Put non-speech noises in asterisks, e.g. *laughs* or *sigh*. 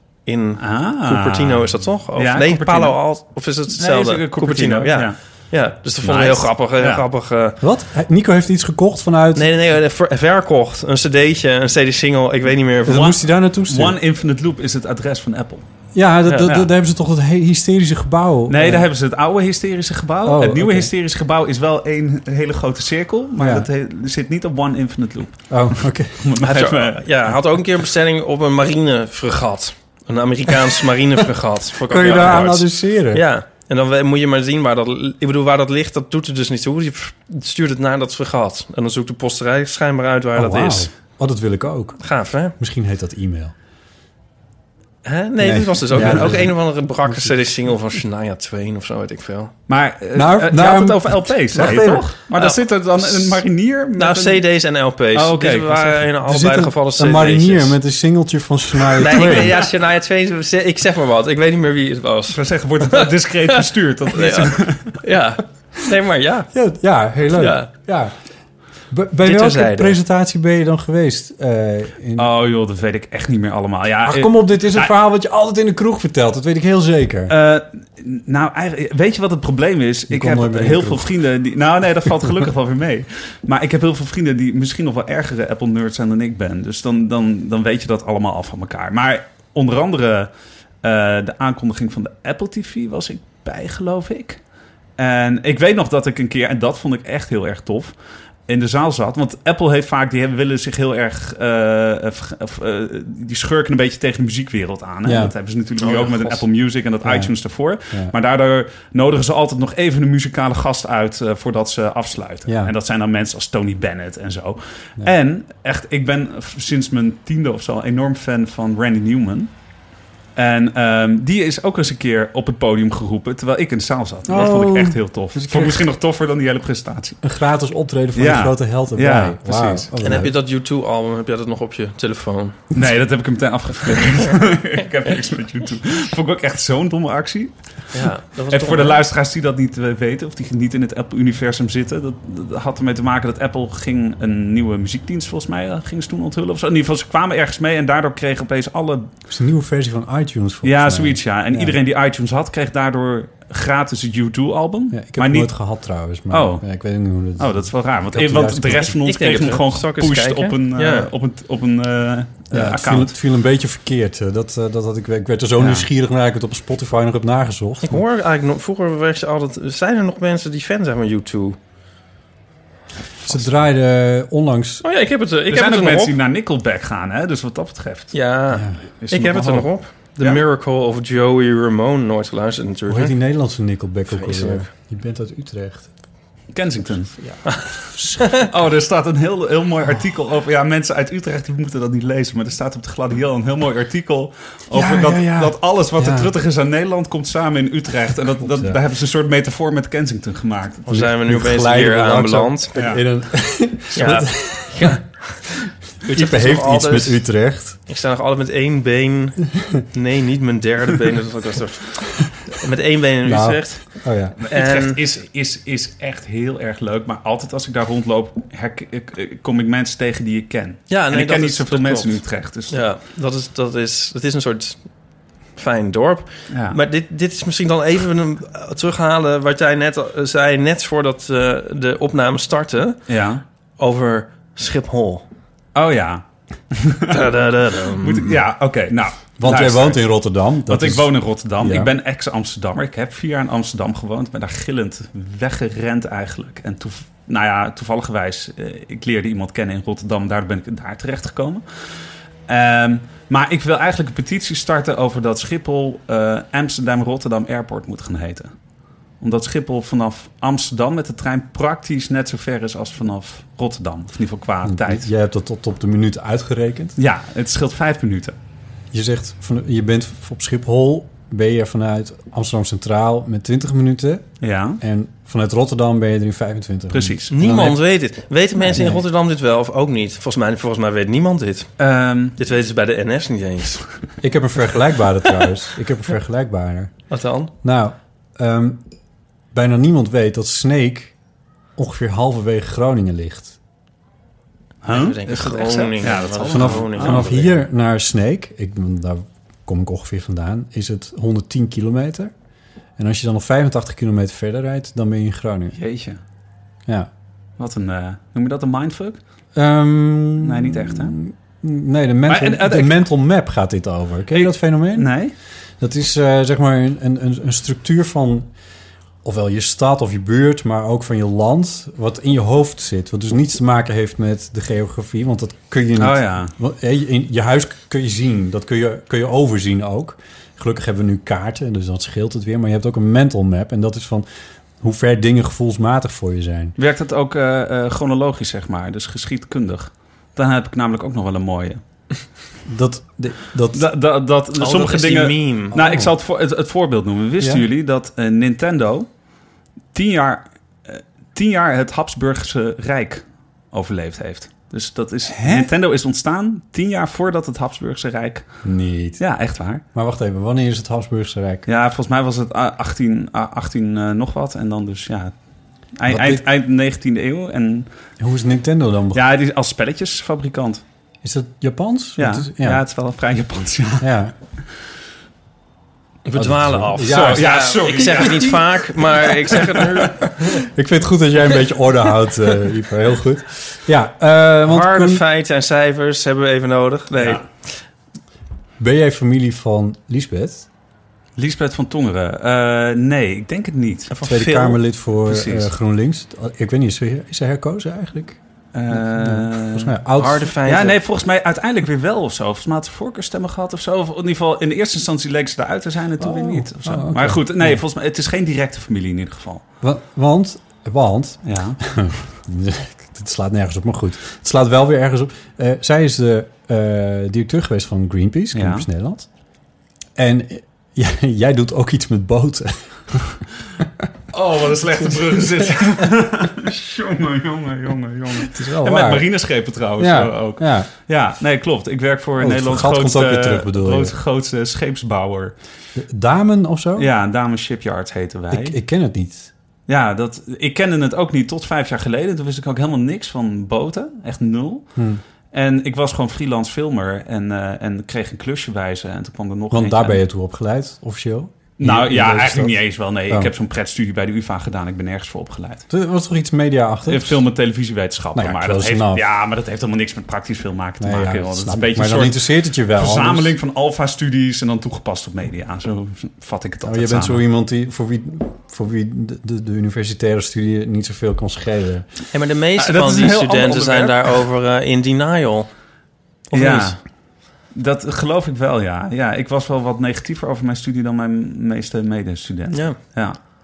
in Ah. Cupertino is dat toch? Of, Ja, nee, Cupertino. Palo Alto. Of is het Nee, hetzelfde? is ook een Cupertino, ja. ja. ja. dus dat vond ik Nice. heel grappig. Heel Ja. grappig eh, Wat? Hij- Nico heeft iets gekocht vanuit... nee, nee, nee, ver- verkocht. Een cd'tje, een cd-single. Ik weet niet meer. Dat One- Dus moest hij daar naartoe sturen. One Infinite Loop is het adres van Apple. Ja, dat, Ja. dat- Ja. daar hebben ze toch dat he- hysterische gebouw. Nee, eh, daar hebben ze het oude hysterische gebouw. Oh, het nieuwe oké. hysterische gebouw is wel één hele grote cirkel. Maar Ja. dat he- zit niet op One Infinite Loop. Oh, oké. Om het *laughs* maar Hij had, even- eh, zo- ja, hij had ook een keer een bestelling op een marinefregat. Een *laughs* Amerikaans marinefregat. Vond ik Kun je ook heel daar aan apart. adresseren? Ja, en dan we- moet je maar zien waar dat... Ik bedoel, waar dat ligt, dat doet er dus niet toe. Je stuurt het naar dat fregat. En dan zoekt de posterij schijnbaar uit waar Oh, dat wauw. is. Oh, dat wil ik ook. Gaaf, hè? Misschien heet dat e-mail. Hè? Nee, Nee. dit was dus ook, Ja, een, dat ook is- een of andere brakke CD-single van Shania Twain of zo, weet ik veel. Maar eh, Nou, eh, je nou, had het over LP's, zei je even. toch? Maar dan Nou, zit er dan een marinier met Nou, een- CD's en LP's. Oh, oké. Dit waren in Er allebei de een- gevallen CD's. een marinier met een singeltje van Shania Nee, ik, Twain. weet- ja, Shania Twain, ik zeg maar wat. Ik weet niet meer wie het was. Ik zou zeggen, wordt het wel *laughs* discreet gestuurd. Dat Nee, ja. *laughs* ja. Nee, maar ja. ja, ja, heel leuk. Ja. Ja. Bij- Bij Dit welke terzijde. presentatie ben je dan geweest? eh, in... Oh joh, dat weet ik echt niet meer allemaal. Ja, Ach, eh, kom op, dit is een nou, verhaal wat je altijd in de kroeg vertelt. Dat weet ik heel zeker. eh, nou, eigenlijk, weet je wat het probleem is? Ik kon heb nooit meer in de heel kroeg. veel vrienden die... Nou nee, dat valt gelukkig wel weer mee. Maar ik heb heel veel vrienden die misschien nog wel ergere Apple-nerds zijn dan ik ben. Dus dan, dan, dan weet je dat allemaal af van elkaar. Maar onder andere eh, de aankondiging van de Apple TV was ik bij, geloof ik. En ik weet nog dat ik een keer, en dat vond ik echt heel erg tof, in de zaal zat. Want Apple heeft vaak, die hebben- willen zich heel erg, eh, eh, verg- of, eh, die schurken een beetje tegen de muziekwereld aan. Hè? Ja. Dat hebben ze natuurlijk nu Oh, ook met een God. Apple Music en dat Ja. iTunes daarvoor. Ja. Maar daardoor nodigen ze altijd nog even een muzikale gast uit eh, voordat ze afsluiten. Ja. En dat zijn dan mensen als Tony Bennett en zo. En echt, ik ben sinds mijn tiende of zo enorm fan van Randy Newman. En ehm, die is ook eens een keer op het podium geroepen terwijl ik in de zaal zat. En Dat Oh. vond ik echt heel tof. Dus ik vond ik kreeg- misschien nog toffer dan die hele presentatie. Een gratis optreden van Ja. de grote held erbij. Ja, Wauw. precies. Oh, wat En heb je leuk. dat U2-album, heb jij dat nog op je telefoon? Nee, dat heb ik hem meteen afgeflikkerd. *laughs* ik heb niks met YouTube. Vond ik ook echt zo'n domme actie. Ja, dat was En voor de luisteraars die dat niet eh, weten, of die niet in het Apple-universum zitten, dat, dat had ermee te maken dat Apple ging een nieuwe muziekdienst, volgens mij, eh, ging ze toen onthullen. Of zo. In ieder geval, ze kwamen ergens mee en daardoor kregen opeens alle Dat is een nieuwe versie van iTunes. volgens Ja, mij. zoiets, ja. En Ja. iedereen die iTunes had, kreeg daardoor gratis het U2-album. Ja, ik heb maar het niet... nooit gehad trouwens. Maar Oh. ja, ik weet niet hoe dat... Oh, dat is wel raar. Want, Ik heb eh, want die de juist- rest van ons Ik denk kreeg hem dat gewoon we- zal ik eens gepusht kijken? op een, eh, Ja. op een, op een eh, Ja, eh, het, viel, account. het viel een beetje verkeerd. eh, Dat, eh, dat had ik, ik werd er zo Ja. nieuwsgierig naar. Ik het op Spotify nog heb nagezocht. Ik hoor eigenlijk nog, vroeger werd je altijd, zijn er nog mensen die fan zijn van U2? Ze draaiden onlangs... Oh ja, ik heb het, eh, ik er heb zijn het ook er nog mensen die op. naar Nickelback gaan, hè? Dus wat dat betreft. Ja, is ik heb het er nog wel- op. The Ja. Miracle of Joey Ramone, nooit geluisterd Hoe heet natuurlijk. die Nederlandse Nickelback ook alweer? Vreselijk. Je bent uit Utrecht. Kensington. *laughs* oh, er staat een heel, heel mooi artikel over... Ja, mensen uit Utrecht die moeten dat niet lezen... maar er staat op de Gladiel een heel mooi artikel... over Ja, dat, ja, ja. dat alles wat Ja. er truttig is aan Nederland... komt samen in Utrecht. En dat, dat, ja. daar hebben ze een soort metafoor met Kensington gemaakt. Of zijn we nu Nu opeens glijden hier we langzaam. aanbeland? Ja. In een, Ja. *laughs* ja. Ipe is heeft nog iets altijd- met Utrecht. Ik sta nog altijd met één been. Nee, niet mijn derde been. Dat was ook een soort... Met één been in Nou. Utrecht. Oh ja. Utrecht En- is, is, is echt heel erg leuk. Maar altijd als ik daar rondloop, herk- ik- ik- kom ik mensen tegen die ik ken. Ja, en nee, ik ken dat niet is- zoveel dat mensen in klopt. Utrecht. Dus Ja, dat is, dat is, dat is een soort fijn dorp. Ja. Maar dit, dit is misschien dan even een, eh, terughalen wat jij net al- zei, net voordat eh, de opname startte, ja. over Schiphol. Oh ja. Tadadadam. Moet ik, ja, oké. Nou, Mm. Want jij luister. woont in Rotterdam. Dat Want is- ik woon in Rotterdam. Ja. Ik ben ex-Amsterdammer. Ik heb vier jaar in Amsterdam gewoond. Ben daar gillend weggerend eigenlijk. En toe, nou ja, toevalligerwijs, eh, ik leerde iemand kennen in Rotterdam. Daar ben ik daar terechtgekomen. Ehm, maar ik wil eigenlijk een petitie starten over dat Schiphol eh, Amsterdam-Rotterdam Airport moet gaan heten. Omdat Schiphol vanaf Amsterdam met de trein praktisch net zo ver is als vanaf Rotterdam. Of in ieder geval qua tijd. Jij hebt dat tot op de minuut uitgerekend. Ja, het scheelt vijf minuten. Je zegt, van, je bent v- op Schiphol, ben je vanuit Amsterdam Centraal met 20 minuten. Ja, En vanuit Rotterdam ben je er in 25 precies. Niemand Dan weet dit. Weten mensen nee. in Rotterdam dit wel of ook niet? Volgens mij, volgens mij weet niemand dit. Ehm, Dit weten ze bij de NS niet eens. minuten. Ik heb een vergelijkbare trouwens. Ik heb een vergelijkbare. Wat dan? Nou, ehm, bijna niemand weet dat Sneek ongeveer halverwege Groningen ligt. huh? We denken Is dat echt zo? Groningen. Ja, dat zal Wat Vanaf, Groningen. vanaf hier naar Sneek, ik, ben- daar kom ik ongeveer vandaan, is het 110 kilometer. En als je dan nog 85 kilometer verder rijdt, dan ben je in Groningen. Jeetje. Ja. Wat een, eh, noem je dat een mindfuck? Ehm, Nee, niet echt, hè? Nee, de mental, Maar- en- de mental map gaat dit over. Ken je dat fenomeen? Nee. Dat is eh, zeg maar een, een, een structuur van ofwel je stad of je buurt, maar ook van je land, wat in je hoofd zit. Wat dus niets te maken heeft met de geografie, want dat kun je niet. Oh ja. Want, eh, je- in je huis kun je zien, dat kun je, kun je overzien ook. Gelukkig hebben we nu kaarten, dus dat scheelt het weer. Maar je hebt ook een mental map en dat is van hoe ver dingen gevoelsmatig voor je zijn. Werkt dat ook eh, eh, chronologisch, zeg maar? Dus geschiedkundig? Dan heb ik namelijk ook nog wel een mooie. Dat, de- dat, Da- da- dat Oh, sommige dat is dingen... Die meme. Oh. Nou, ik zal het, voor, het, het voorbeeld noemen. Wisten Ja. jullie dat eh, Nintendo tien jaar, eh, tien jaar het Habsburgse Rijk overleefd heeft? Dus dat is, Nintendo is ontstaan tien jaar voordat het Habsburgse Rijk... niet. Ja, echt waar. Maar wacht even, wanneer is het Habsburgse Rijk? Ja, volgens mij was het ah, 18, ah, 18 eh, nog wat. En dan dus, ja... Eind, Wat eind, dit- eind 19e eeuw. En Hoe is Nintendo dan begonnen? Ja, die is als spelletjesfabrikant. Is dat Japans? Ja. Wat is- ja. het is wel een vrij Japans. Ja. ja. We dwalen af. Ja, Sorry. Oh, ja, sorry. Ik zeg het niet vaak, maar ik zeg *laughs* het nu. Ik vind het goed dat jij een beetje orde houdt, eh Ieper. Heel goed. Ja, eh, want Harde Koen, feiten en cijfers hebben we even nodig. Nee. Ja. ben jij familie van Lisbeth? Liesbeth van Tongeren. Eh, nee, ik denk het niet. En van Tweede Phil. Kamerlid voor Precies. eh, GroenLinks. Ik weet niet, is ze, her- is ze herkozen eigenlijk? Eh, Volgens mij oud. Harde feiten. ja, nee, volgens mij uiteindelijk weer wel of zo. Volgens mij had ze voorkeurstemmen gehad of zo. Of in ieder geval, in eerste instantie leek ze eruit te zijn en toen Oh. weer niet. Of zo. Oh, oké. Maar goed, nee, Ja. volgens mij, het is geen directe familie in ieder geval. Wa- Want, want, *laughs* Ja. het slaat nergens op, maar goed. Het slaat wel weer ergens op. Eh, zij is de eh, directeur geweest van Greenpeace, Ja. Greenpeace Nederland. En eh, *laughs* jij- jij doet ook iets met boten. *laughs* Oh, wat een slechte brug zit. *laughs* jongen, jongen, jongen, jongen. Het is wel En met Oh, waar. marineschepen trouwens ja, Oh, eh, ook. ja. Ja, nee, klopt. Ik werk voor het Nederlands gat komt grootste, ook weer terug, bedoel je? grootste- grootste scheepsbouwer. Damen of zo? Ja, Dames Shipyard heten wij. Oh. Ik, ik ken het niet. Ja, dat, ik kende het ook niet tot vijf jaar geleden. Toen wist ik ook helemaal niks van boten. Echt nul. Hmm. En ik was gewoon freelance filmer en, eh, en kreeg een klusje bij ze. En toen kwam er nog Want eentje daar ben aan. je toe opgeleid, officieel. Nou Hier in ja, deze eigenlijk stad. niet eens wel. Nee, Oh. ik heb zo'n pretstudie bij de UvA gedaan. Ik ben nergens voor opgeleid. Er was toch iets media-achtig? Eh, Film- en televisiewetenschappen. Nou ja, maar, dat close heeft, enough. ja, maar dat heeft helemaal niks met praktisch filmmaken te Nee, ja, maken. joh. dat dat is snap een ik. beetje maar een dan soort interesseert het je wel. verzameling anders- van alfa-studies... en dan toegepast op media. Zo vat ik het Maar altijd Oh. je bent zo samen. iemand die, voor wie, voor wie de, de, de universitaire studie niet zoveel kan schelen. Ja, maar de meeste Ah, dat van is een die heel ander studenten zijn onderwerp. daarover eh, in denial. Of ja. niet? Dat geloof ik wel, ja. ja. Ik was wel wat negatiever over mijn studie dan mijn meeste medestudenten. Ja, Ja.